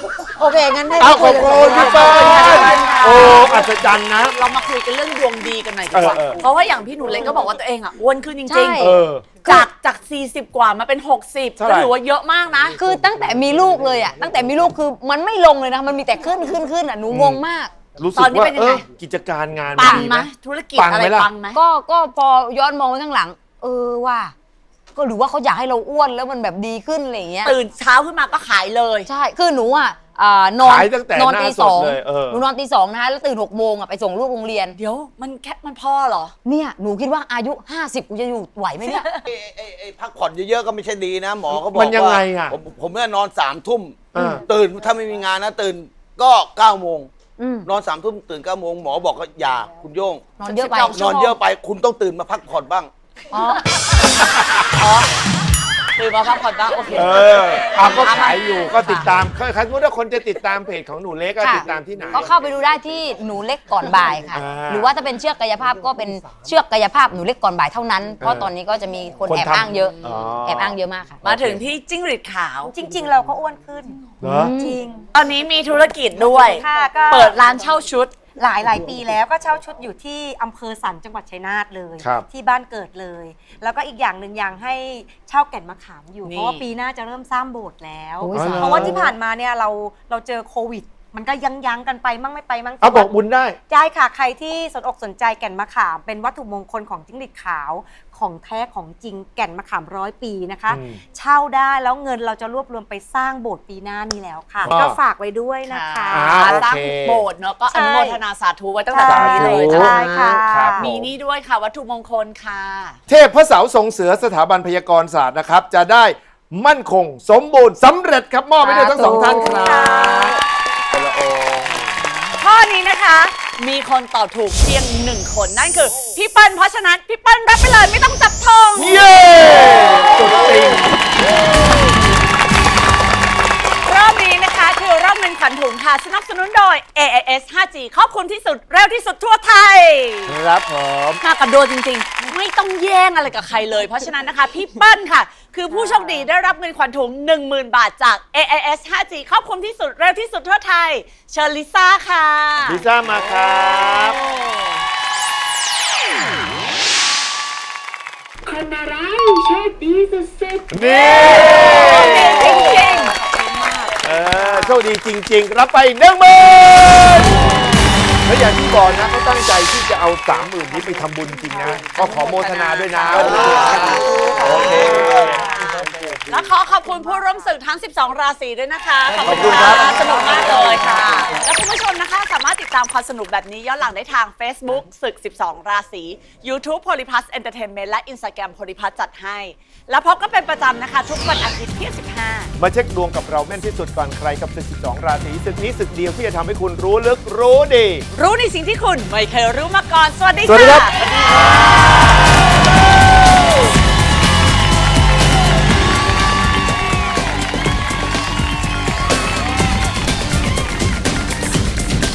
โอเค งั้นให้เอาขคุอยบกันคุณต่พี่อเปิ้ลโอ้อัศจรรย์นะ เรามาคุยกันเรื่องดวงดีกันหน่อยดีกว่า เออเออ เพราะว่าอย่างพี่หนูเล็กก็บอกว่าตัวเองอะอ้วนขึ้นจใช่ ริงเออ ๆ จากจาก 40 กว่ามาเป็น 60 เท่าไหก็ร่ถือว่าเยอะมากนะ คือตั้งแต่มีลูกเลยอะตั้งแต่มีลูกคือมันไม่ลงเลยนะมันมีแต่ขึ้นขึ้นขึ้นอะหนูงงมาก รู้สึตกอนนี้ว่าเป็นยัเองไงอกิจการงานปังดีไหไหมมธุรกิจปังอะไหไรมล่ะ ปังไหม ก็ก็พอย้อนมองไปข้างหลัง เออว่า ก็หรือว่าเขาอยากให้เราอ้วนแล้วมันแบบดีขึ้นอะไรอย่างเงี้ยตื่นเช้าขึ้นมาก็ขายเลย ใช่คือหนูอะ อ่านอนขายตั้งแต่นอนหน้าตีสสดองเลยเออ หนูนอนตีสองนะคะแล้วตื่นหกโมงอะไปส่งลูกโรงเรียน เดี๋ยวมันแค่มันพ่อเหรอ เนี่ยหนูคิดว่าอายุ 50กูจะอยู่ไหวไหมเนี่ย ไอ้ไอ้ไอ้พักผ่อนเยอะๆก็ไม่ใช่ดีนะ หมอก็บอกมันยังไงว่าอะผมผมเนี่ยนอนสามทุ่มอ่า ตื่นถ้าไม่มีงานนะตื่นก็เก้าโมงอืม นอนสามทุ่มตื่นเก้าโมงหมอบอกก็อย่าคุณโย่งนอนเยอะไปนอนเยอะไปคุณต้องตื่นมาพักผ่อนบ้าง อ๋อ ตื่นมาพักผ่อนบ้างโอเค เออเอาก็ขายอยู่ก็ติดตามใครใครสมมติว่าคนจะติดตามเพจของหนูเล็กก็ค่ะติดตามที่ไหน ก็เข้าไปดูได้ที่หนูเล็กก่อนบ่ายค่ะ อ่าหรือว่าถ้าเป็นเชือกกายภาพก็เป็นเชือกกายภาพหนูเล็กก่อนบ่ายเท่านั้น เพราะตอนนี้ก็จะมีคนคนแอบทำอ้างเยอะ อ๋อ แอบอ้างเยอะมากค่ะ มาถึงที่จิ้งหรีดขาว จริง ๆ เราก็อ้วนขึ้น เหรอ จริง ตอนนี้มีธุรกิจด้วย ค่ะก็เปิดร้านเช่าชุด หลายหลายปีแล้วก็เช่าชุดอยู่ที่อำเภอสันจังหวัดชัยนาทเลย ครับที่บ้านเกิดเลย แล้วก็อีกอย่างหนึ่งยังให้เช่าแก่นมะขามอยู่ นี่ เพราะว่าปีหน้าจะเริ่มสร้างโบสถ์แล้ว โอ้ยสาธุ เพราะว่าที่ผ่านมาเนี่ยเราเราเจอโควิด มันก็ยังยังๆกันไปมั่งไม่ไปมั่งเอาบอกบุญได้ ใช่ค่ะใครที่สนอกสนใจแก่นมะขามเป็นวัตถุมงคลของจิ้งหรีดขาว ของแท้ของจริงแก่นมะขามร้อยปีนะคะ อืม เช่าได้แล้วเงินเราจะรวบรวมไปสร้างโบสถ์ปีหน้านี้แล้วค่ะ อ่า ก็ฝากไว้ด้วยนะคะ อ่าโอเค สร้างโบสถ์เนาะก็อใช่นุโมทนาสาธุไว้ตั้งแต่ตอนนี้เลยสาธุนะใช่ค่ะครับผมมีนี่ด้วยค่ะวัตถุมงคลค่ะ เทพพระเสาทรงเสือสถาบันพยากรศาสตร์นะครับ จะได้มั่นคงสมบูรณ์สำเร็จครับมอบไปด้วยทั้งสองท่านครับคนละองค์ ข้อนี้นะคะ มีคนตอบถูกเพียงหนึ่งคนนั่นคือพี่เปิ้ลเพราะฉะนั้นพี่เปิ้ลรับไปเลยไม่ต้องจับทอง เย้ สุดติง เงินขวัญถุงค่ะสนับสนุนโดย AIS 5G ครอบคลุมที่สุด เร็วที่สุดทั่วไทยครับผมมากับโดจริงๆ ไม่ต้องแย่งอะไรกับใครเลย เพราะฉะนั้นนะคะพี่เปิ้ลค่ะ คือผู้โชคดีได้รับเงินขวัญถุง 10,000 บาทจาก AIS 5G ครอบคลุมที่สุด เร็วที่สุดทั่วไทย เชิญลิซ่าค่ะลิซ่ามาครับคนอะไรโชคดีสุดๆนี่จริงเออ โชคดีจริง ๆ รับไปอีกหนึ่งหมื่นแล้วอย่างที่บอกนะเขาตั้งใจที่จะเอาสามหมื่นนี้ไปทำบุญจริงนะ ก็ขอโมทนาด้วยนะ โอเค และขอขอบคุณผู้ร่วมศึกทั้ง 12 ราศีด้วยนะคะ ขอบคุณครับสนุกมากเลยค่ะ และคุณผู้ชมนะคะสามารถติดตามความสนุกแบบนี้ย้อนหลังได้ทาง Facebook ศึก 12 ราศี YouTube Polyplus Entertainment และ Instagram Polyplus จัดให้ แล้วพบกันเป็นประจำนะคะ ทุกวันอาทิตย์ที่ 15 มาเช็คดวงกับเราแม่นที่สุดก่อนใครกับศึก 12 ราศีศึกนี้ศึกเดียวที่จะทำให้คุณรู้ลึกรู้ดี รู้ในสิ่งที่คุณไม่เคยรู้มาก่อน สวัสดีสวัสดีค่ะครับ